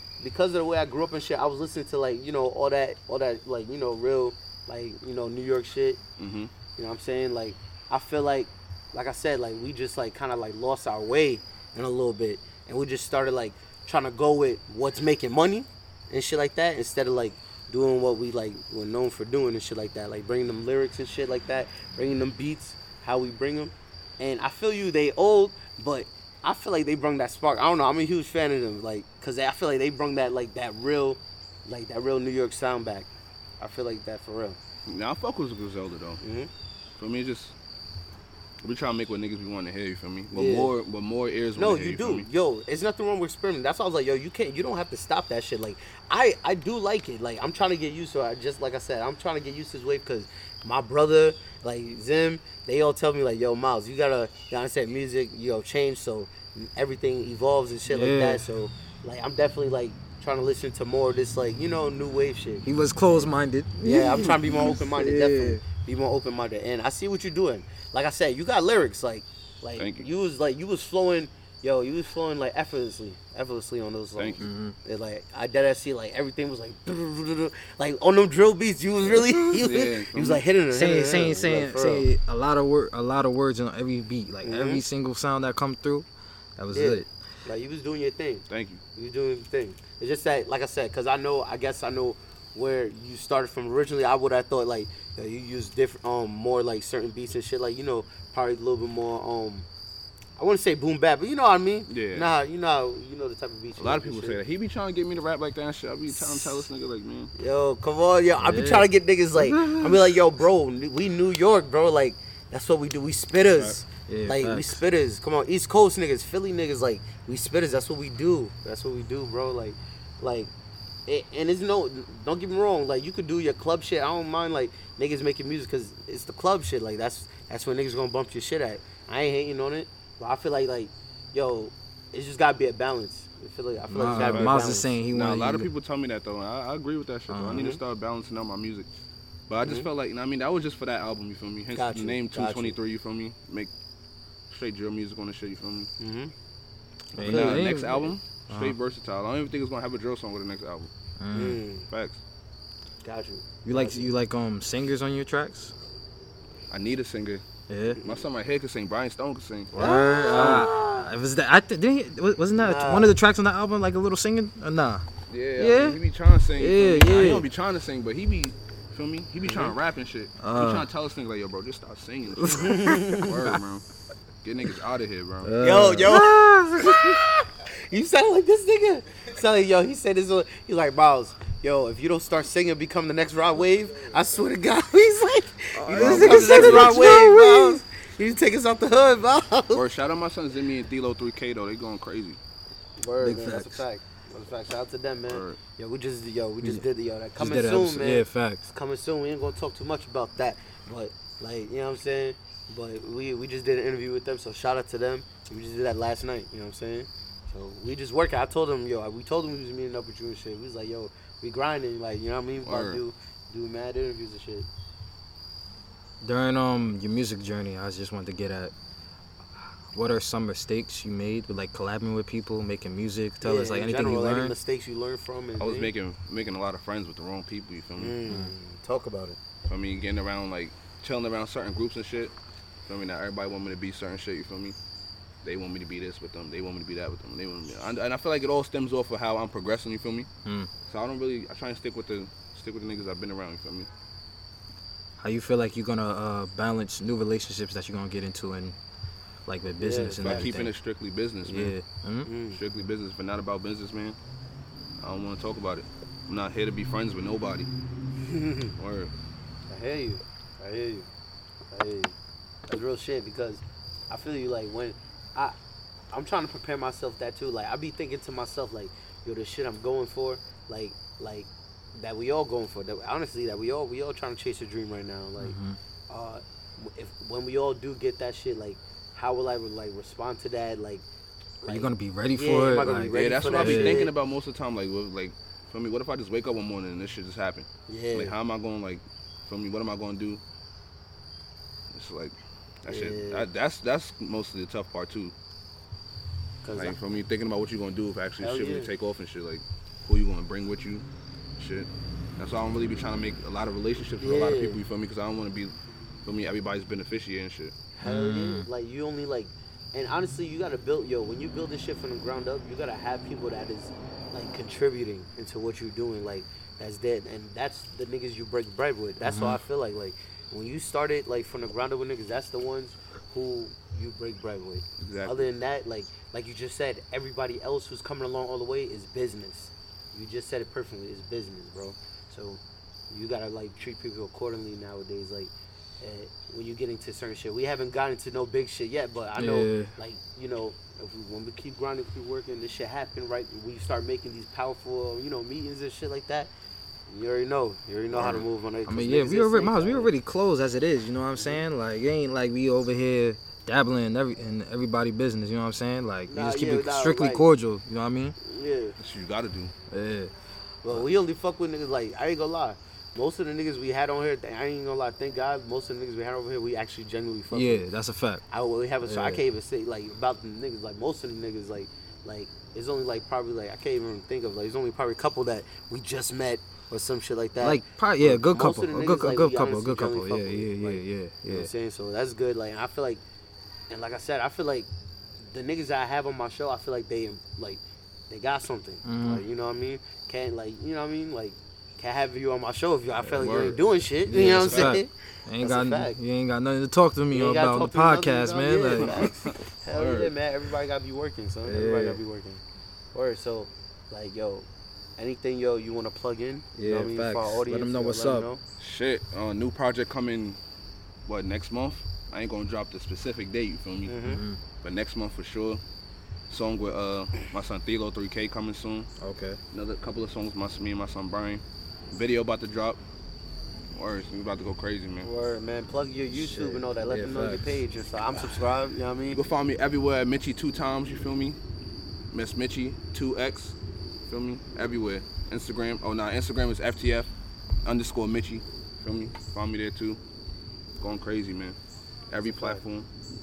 because of the way I grew up and shit. I was listening to like, you know, all that, all that, like, you know, real, like, you know, New York shit. Mm-hmm. You know what I'm saying? Like, I feel like, like I said, like we just like kind of like lost our way in a little bit, and we just started like trying to go with what's making money and shit like that instead of like doing what we like were known for doing and shit like that, like bringing them lyrics and shit like that, bringing them beats, how we bring them. And I feel you, they old, but I feel like they bring that spark. I don't know. I'm a huge fan of them, like, cause I feel like they bring that like that real, like that real New York sound back. I feel like that for real. Now I fuck with Griselda though. Mhm. For me, just we try to make what niggas be wanting to hear. You feel me? But Yeah. more, but more ears. No, hear, you do. Yo, it's nothing wrong with experimenting. That's why I was like, yo, you can't. You don't have to stop that shit. Like, I, I do like it. Like, I'm trying to get used to it. Just like I said, I'm trying to get used to this wave because my brother, like Zim, they all tell me like, yo, Miles, you gotta, you understand, music, you know, change so everything evolves and shit like that. So, like, I'm definitely like trying to listen to more of this, like, you know, new wave shit. He was closed minded. Yeah, I'm trying to be more open minded. Yeah. Definitely be more open minded. And I see what you're doing. Like I said, you got lyrics. Like, like Thank you. was like you was flowing. Yo, you was flowing like effortlessly, effortlessly on those songs. Thank you. Mm-hmm. It's like I did I see like everything was like like on them drill beats. You was really you, Yeah. you was like hitting it, saying hitting it, saying hitting saying like, saying a lot of word a lot of words on every beat like Mhm. every single sound that come through that was Yeah. it Like you was doing your thing. Thank you. You was doing your thing. It's just that, like I said, because I know, I guess I know where you started from originally. I would have thought like that you use different, um, more like certain beats and shit. Like you know, probably a little bit more, um, I wouldn't say boom bap, but you know what I mean. Yeah. Nah, you know, you know the type of beats. A lot of people say that he be trying to get me to rap like that and shit. I be telling tell this nigga like, man, Yo, come on, yo. I've been Yeah. trying to get niggas like, I be like, yo, bro, we New York, bro. Like, that's what we do. We spitters. Yeah, like, we spitters. Come on, East Coast niggas, Philly niggas, like, we spitters. That's what we do. That's what we do, bro. Like, like, it, and it's no, don't get me wrong. Like, you could do your club shit. I don't mind, like, niggas making music because it's the club shit. Like, that's that's where niggas gonna bump your shit at. I ain't hating on it, but I feel like, like, yo, it's just gotta be a balance. I feel like, I feel like it's gotta be a Miles is balance. saying he Nah, a lot you of people tell me that though, and I, I agree with that shit. though. I need to Uh-huh. start balancing out my music. But I just Mhm. felt like, you know I mean, that was just for that album. You feel me? Hence Got the you, name got you. 223. You feel me? Make straight drill music on the shit. You feel me? Mm-hmm. Hey, And now they the ain't- next album, Uh-huh. straight versatile. I don't even think it's gonna have a drill song with the next album. Mm. Mm, Facts. got you. you like you like um singers on your tracks I need a singer. yeah My son right here could sing. Brian Stone could sing. Word. Uh, was that I th- didn't he, wasn't that Nah. one of the tracks on the album like a little singing or nah Yeah, Yeah? I mean, he be trying to sing. you Yeah, me? Nah, He yeah. don't be trying to sing, but he be, feel me? He be trying to rap and shit. Uh. he trying to tell us things like, yo, bro, just start singing. Word, bro. Get niggas out of here, bro. Yo, yo. you sound like this nigga. Sound like, yo, he said this. one- He's like, Miles, yo, if you don't start singing, become the next Rod Wave, I swear to God. He's like, oh, you this don't become the next Rod Wave, Rod Wave. You take us off the hood, bro. Or shout out my son Zimmy and Thilo 3K though. They going crazy. Word, Big man, that's a fact. That's a fact. Shout out to them, man. Word. Yo, we just, yo, we just did the, yo, that coming soon, episode- man. yeah facts It's coming soon. We ain't gonna talk too much about that, but like you know what I'm saying. But we we just did an interview with them, so shout out to them. We just did that last night. You know what I'm saying. So we just working. I told them, yo, we told them we was meeting up with you and shit. We was like, yo, we grinding, like you know what I mean. We about to do do mad interviews and shit. during um your music journey I just wanted to get at what are some mistakes you made with like collabing with people making music tell Yeah, us like in anything general, you Any learned mistakes you learned from? And I was things. making making a lot of friends with the wrong people. You feel me? Mm, talk about it. I mean, getting around like chilling around certain groups and shit. Feel me? Now everybody want me to be certain shit. You feel me? They want me to be this with them. They want me to be that with them. They want me. And and I feel like it all stems off of how I'm progressing. You feel me? Mm. So I don't really. I try and stick with the stick with the niggas I've been around. You feel me? how you feel like you're gonna uh, balance new relationships that you're gonna get into and like with business and By everything keeping it strictly business, yeah man. Mhm. Mm. Strictly business, but not about business, man. I don't want to talk about it. I'm not here to be friends with nobody. Word. I hear you. I hear you. I hear you. That's real shit because I feel you like when I I'm trying to prepare myself that too. Like I be thinking to myself like, yo, the shit I'm going for, like like that we all going for. That honestly that we all we all trying to chase a dream right now. Like Mhm. uh if when we all do get that shit, like how will I like respond to that? Like are you gonna be ready Yeah, for am it I gonna be Like, ready yeah, that's for what I that be shit? thinking about most of the time. Like, what, like, for me, what if I just wake up one morning and this shit just happened? yeah. Like, how am I going? Like, for me, what am I going to do? It's like, That shit. That, that's that's mostly the tough part too. 'Cause Like for me, thinking about what you're gonna do if actually Hell shit yeah. really take off and shit. Like who you gonna bring with you, shit. That's why I don't really be trying to make a lot of relationships with a lot of people. You feel me? Because I don't want to be, feel me, everybody's beneficiary and shit. Hell yeah. Like you only like, and honestly, you gotta build yo. When you build this shit from the ground up, you gotta have people that is like contributing into what you're doing. Like that's dead, and that's the niggas you break bread with. That's Mm-hmm. how I feel like. Like when you started like from the ground up with niggas, that's the ones who you break bread with. Exactly. Other than that, like like you just said, everybody else who's coming along all the way is business. You just said it perfectly. It's business, bro. So you gotta like treat people accordingly nowadays. Like uh, when you get into certain shit, we haven't gotten to no big shit yet, but I know Yeah. like you know if we, when we keep grinding, keep working, this shit happen right. We start making these powerful you know meetings and shit like that. You already know. You already know how to move on it. I 'cause mean, yeah, we is already, snake Miles, we already closed as it is. You know what I'm saying? Like, it ain't like we over here dabbling in every in everybody business. You know what I'm saying? Like, we Nah, just keep yeah, it nah, strictly like- cordial. You know what I mean? Yeah. That's what you gotta do. Yeah. Well, we only fuck with niggas like I ain't gonna lie. Most of the niggas we had on here, I ain't gonna lie. Thank God, most of the niggas we had over here, we actually genuinely fuck. Yeah, with. that's a fact. I we have a so I Yeah. can't even say like about the niggas. Like most of the niggas, like like it's only like probably like I can't even think of like it's only probably a couple that we just met or some shit like that. Like, probably, yeah, good couple, a good, a good couple, a good couple. Yeah, yeah, yeah, like, yeah, You know what yeah. I'm saying? So that's good. Like I feel like, and like I said, I feel like the niggas that I have on my show, I feel like they like they got something. Mhm. Like you know what I mean? Can't like you know what I mean? Like can't have you on my show if you I feel like you ain't doing shit. Yeah, you know what I'm saying? Ain't That's a got, fact. you ain't got nothing to talk to me You about on the to podcast, man. you? Like, Yeah. Hell yeah, man. Everybody gotta be working, son. Everybody Yeah. gotta be working. Word. So, like, yo, anything, yo, you want to plug in? you know Yeah, what I mean, for our facts. Let them know what's up. know. Shit, uh, new project coming, what next month? I ain't gonna drop the specific date. You feel me? Mhm. But next month for sure. Song with uh my son Thilo 3K coming soon. okay. Another couple of songs my me and my son Brian. Video about to drop. Words, we about to go crazy, man. Word, man. Plug your YouTube Shit. and all that. Let Yeah, them know your facts. page and stuff. I'm subscribed. You know what I mean? You mean? can find me everywhere at Mitchie two times, you feel me? Miss Mitchie, 2X, feel me? Everywhere. Instagram, oh nah, Instagram is FTF underscore Mitchie, feel me? Find me there too. Going crazy, man. Every That's a fact. platform,